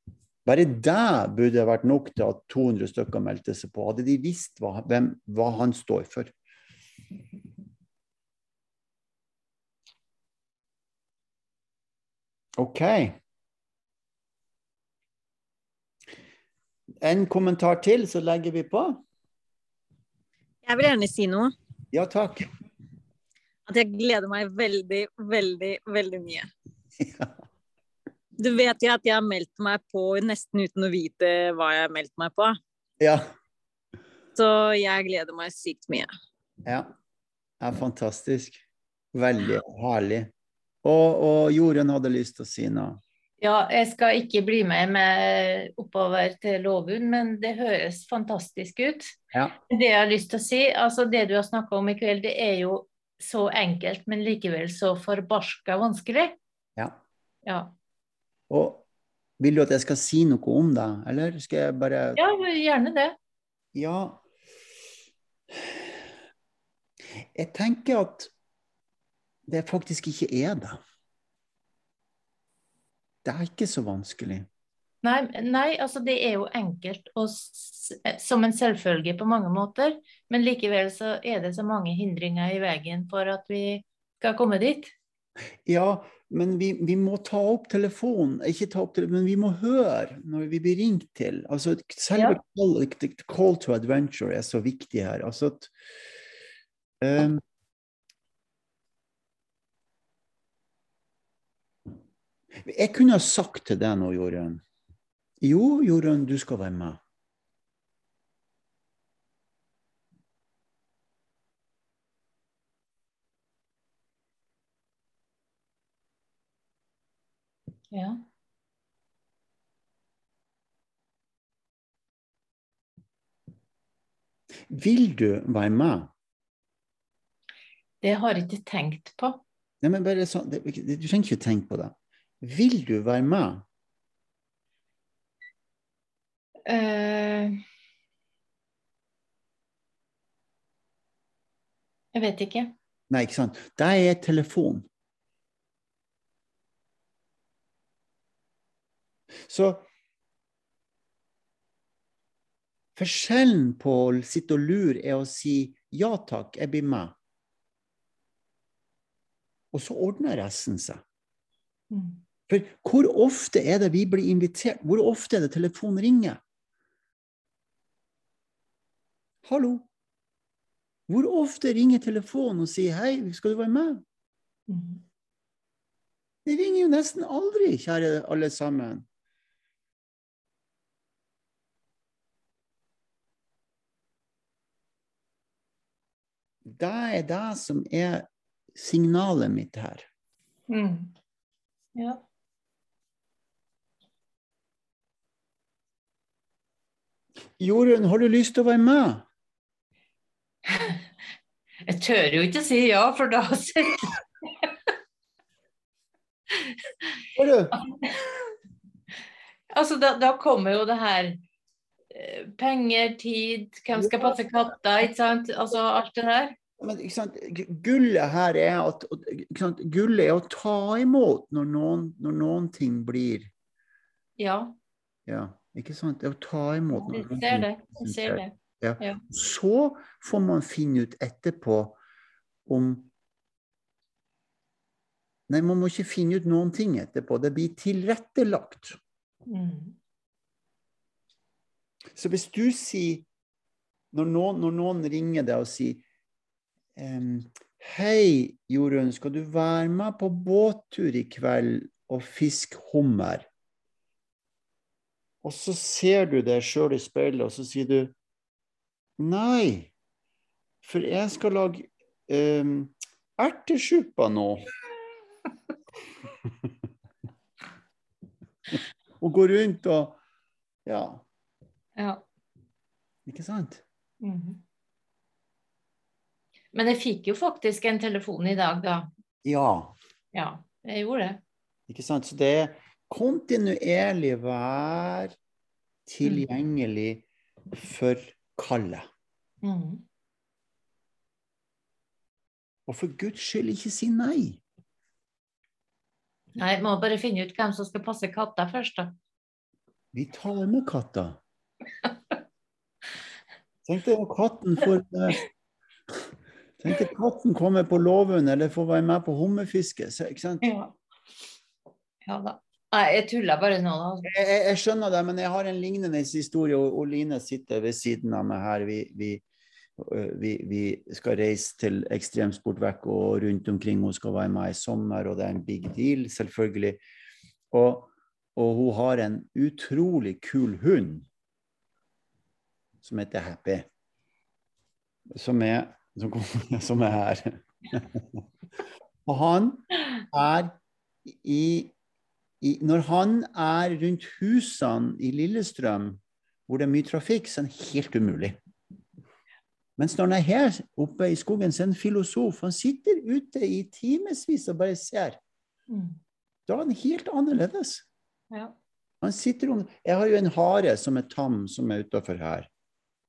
Bare det burde vært nok til at 200 stykker meldte seg på. Hadde de visst hva, hvem, hva han står for. OK. En kommentar til, så legger vi på. Jeg vil gjerne si noe. Ja, takk. At jeg gleder meg veldig, veldig, veldig mye. Ja. Du vet jo at jeg har meldt meg på nesten uten å vite hva jeg har meldt meg på. Ja. Så jeg gleder meg sykt mye. ja. Det er fantastisk. Veldig herlig. Og, og Jorunn hadde lyst til å si noe. Ja, jeg skal ikke bli med, med oppover til Lovund, men det høres fantastisk ut. Ja. Det jeg har lyst til å si, altså det du har snakka om i kveld, det er jo så enkelt, men likevel så forbarska vanskelig. Ja. Ja. Og vil du at jeg skal si noe om det, eller skal jeg bare ja, gjerne det. Ja. Jeg tenker at det faktisk ikke er det. Det er ikke så vanskelig. Nei, nei, altså det er jo enkelt og som en selvfølge på mange måter, men likevel så er det så mange hindringer i veien for at vi skal komme dit. Ja, men vi, vi må ta opp telefonen. Ikke ta opp telefonen, men vi må høre når vi blir ringt til. Altså, selve Ja. call, to adventure er så viktig her. Altså at Um, jeg kunne ha sagt til deg nå, Jorunn Jo, Jorunn, du skal være med. Ja. Vil du være med? Det har jeg ikke tenkt på. Nei, men bare sånn, Du trenger ikke tenke på det. Vil du være med? Uh, jeg vet ikke. Nei, ikke sant? Det er telefon. Så Forskjellen på å sitte og lure er å si ja takk, jeg blir med. Og så ordner resten seg. Mm. For hvor ofte er det vi blir invitert? Hvor ofte er det telefonen ringer? Hallo? Hvor ofte ringer telefonen og sier 'hei, skal du være med'? Mm. Det ringer jo nesten aldri, kjære alle sammen. Det er det som er signalet mitt her. Mm. Ja. Jorunn, har du lyst til å være med? Jeg tør jo ikke si ja, for da? Altså, da, da kommer jo det her eh, Penger, tid, hvem skal passe katta, ikke sant? Altså alt det der. Men? Gullet her er at? Gullet er å ta imot når noen, når noen ting blir Ja, Ja, ikke sant? Det er å ta imot. når noen ser det. Jeg ser det. Så får man finne ut etterpå om Nei, man må ikke finne ut noen ting etterpå. Det blir tilrettelagt. Mm. Så hvis du sier Når noen, når noen ringer deg og sier Hei, Jorunn, skal du være med på båttur i kveld og fiske hummer? Og så ser du deg sjøl i speilet, og så sier du Nei, for jeg skal lage um, ertesuppa nå. og gå rundt og Ja, Ja. ikke sant? Mhm. Men jeg fikk jo faktisk en telefon i dag, da. Ja, Ja, jeg gjorde det. ikke sant? Så det er kontinuerlig være tilgjengelig for kallet. Mm. Og for Guds skyld ikke si nei. Nei, må bare finne ut hvem som skal passe katta først, da. Vi tar med katta. Tenk deg om katten får eh, Tenk at katten kommer på låven eller får være med på hummerfiske. Ikke sant? Ja. ja da. Nei, jeg tuller bare nå, da. Jeg, jeg, skjønner det, men jeg har en lignende historie, og, og Line sitter ved siden av meg her. Vi, vi, vi, vi skal reise til ekstremsportvekk og rundt omkring. Hun skal være med i sommer, og det er en big deal, selvfølgelig. Og, og hun har en utrolig kul hund som heter Happy. Som er, som, kom- som er her. og han er i i, når han er rundt husene i Lillestrøm, hvor det er mye trafikk, så er han helt umulig. Mens når han er her oppe i skogen, så er han filosof. Han sitter ute i timevis og bare ser. Mm. Da er han helt annerledes. Ja. Han sitter under jeg har jo en hare som er tam, som er utafor her.